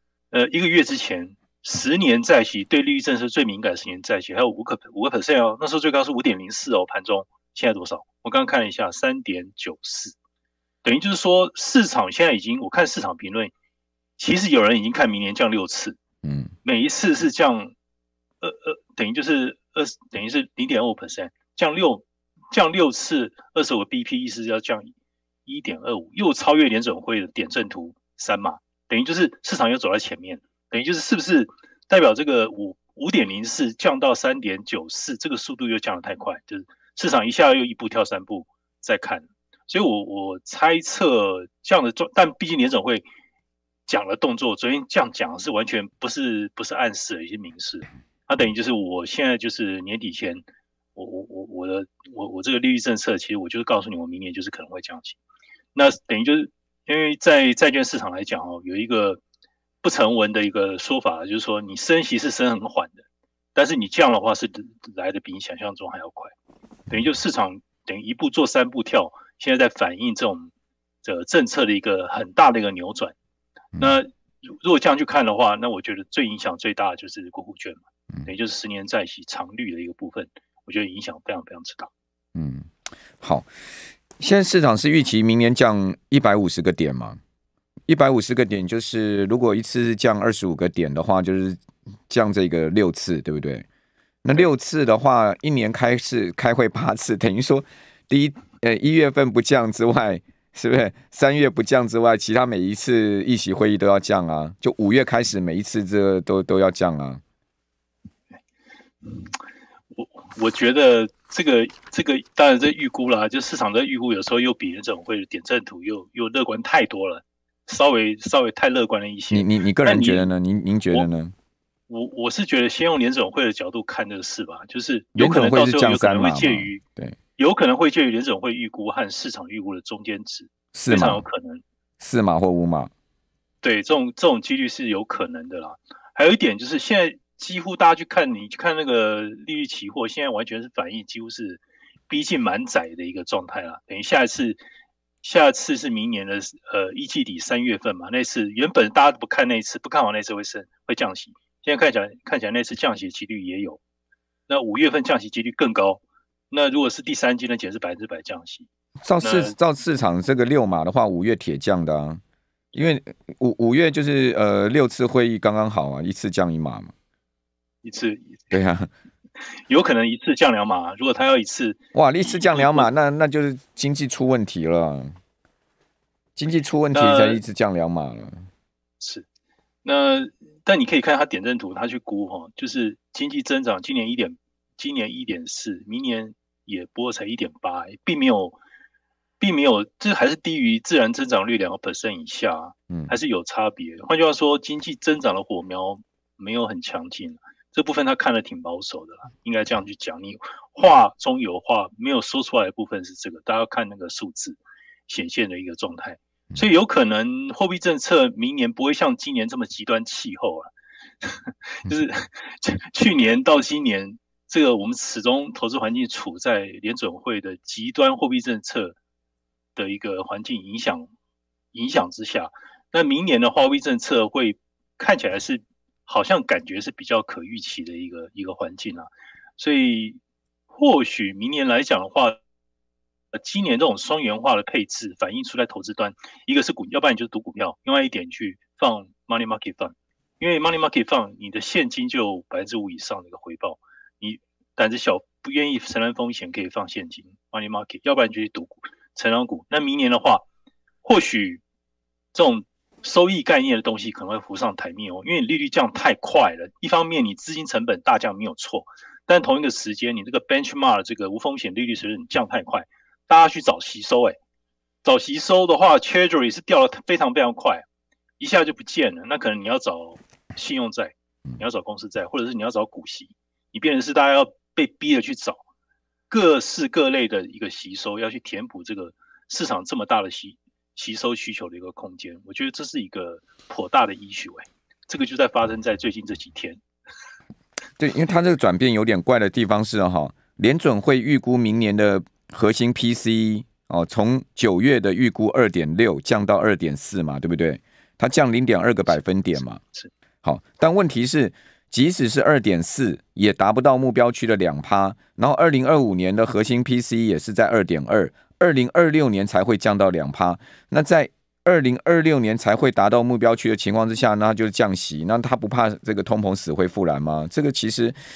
呃一个月之前。十年债息对利率政策最敏感，十年债息还有五个五个 percent 哦，那时候最高是五点零四哦，盘中现在多少？我刚刚看了一下，三点九四，等于就是说市场现在已经，我看市场评论，其实有人已经看明年降六次，嗯，每一次是降二二，等于就是二，等于是零点二五 percent，降六降六次，二十五 BP 意思是要降一点二五，又超越联准会的点阵图三码，等于就是市场又走在前面。等于就是是不是代表这个五五点零四降到三点九四，这个速度又降得太快，就是市场一下又一步跳三步再看，所以我我猜测这样的状，但毕竟联总会讲的动作，昨天这样讲是完全不是不是暗示一些明示，它等于就是我现在就是年底前，我我我我的我我这个利率政策，其实我就是告诉你，我明年就是可能会降息，那等于就是因为在债券市场来讲哦，有一个。不成文的一个说法，就是说你升息是升很缓的，但是你降的话是来的比你想象中还要快，等于就市场等于一步做三步跳，现在在反映这种这政策的一个很大的一个扭转。那如果这样去看的话，那我觉得最影响最大的就是国库券嘛，等于就是十年债息长率的一个部分，我觉得影响非常非常之大。嗯，好，现在市场是预期明年降一百五十个点吗？一百五十个点，就是如果一次降二十五个点的话，就是降这个六次，对不对？那六次的话，一年开市开会八次，等于说第一呃一月份不降之外，是不是三月不降之外，其他每一次议席会议都要降啊？就五月开始每一次这都都要降啊？我我觉得这个这个当然在预估啦，就市场的预估有时候又比那种会点阵图又又乐观太多了。稍微稍微太乐观了一些。你你你个人觉得呢？您您觉得呢？我我是觉得先用联总会的角度看这个事吧，就是有可能到时候有可能会介于对，有可能会介于联总会预估和市场预估的中间值，非常有可能四码或五码。对，这种这种几率是有可能的啦。还有一点就是，现在几乎大家去看，你去看那个利率期货，现在完全是反映几乎是逼近满载的一个状态了。等于下一次，下次是明年的呃一季底三月份嘛？那次原本大家不看那一次，不看好那次会升会降息，现在看起来看起来那次降息几率也有。那五月份降息几率更高。那如果是第三季呢？简直是百分之百降息。照市照市场这个六码的话，五月铁降的啊，因为五五月就是呃六次会议刚刚好啊，一次降一码嘛，一次对呀，有可能一次降两码。如果他要一次哇，一次降两码，那那就是经济出问题了，经济出问题才一次降两码了。是，那但你可以看他点阵图，他去估哈，就是经济增长今年一点。今年一点四，明年也不过才一点八，并没有，并没有，这还是低于自然增长率两个 percent 以下，嗯，还是有差别。换句话说，经济增长的火苗没有很强劲，这部分他看的挺保守的，应该这样去讲。你话中有话，没有说出来的部分是这个，大家看那个数字显现的一个状态，所以有可能货币政策明年不会像今年这么极端气候啊，就是 去年到今年。这个我们始终投资环境处在联准会的极端货币政策的一个环境影响影响之下，那明年的货币政策会看起来是好像感觉是比较可预期的一个一个环境啊，所以或许明年来讲的话，呃，今年这种双元化的配置反映出来投资端，一个是股，要不然你就赌股票，另外一点去放 money market fun 因为 money market fund 你的现金就有百分之五以上的一个回报。你胆子小，不愿意承担风险，可以放现金，money market，要不然就去赌股、成长股。那明年的话，或许这种收益概念的东西可能会浮上台面哦，因为你利率降太快了。一方面，你资金成本大降没有错，但同一个时间，你这个 benchmark 这个无风险利率水准降太快，大家去找吸收，哎，找吸收的话，treasury 是掉的非常非常快，一下就不见了。那可能你要找信用债，你要找公司债，或者是你要找股息。你变成是大家要被逼着去找各式各类的一个吸收，要去填补这个市场这么大的吸吸收需求的一个空间。我觉得这是一个颇大的 issue 哎，这个就在发生在最近这几天。对，因为它这个转变有点怪的地方是哈，联准会预估明年的核心 PCE 哦，从九月的预估二点六降到二点四嘛，对不对？它降零点二个百分点嘛。是。好，但问题是。即使是二点四，也达不到目标区的两趴。然后二零二五年的核心 PCE 也是在二点二，二零二六年才会降到两趴。那在二零二六年才会达到目标区的情况之下，那就是降息。那他不怕这个通膨死灰复燃吗？这个其实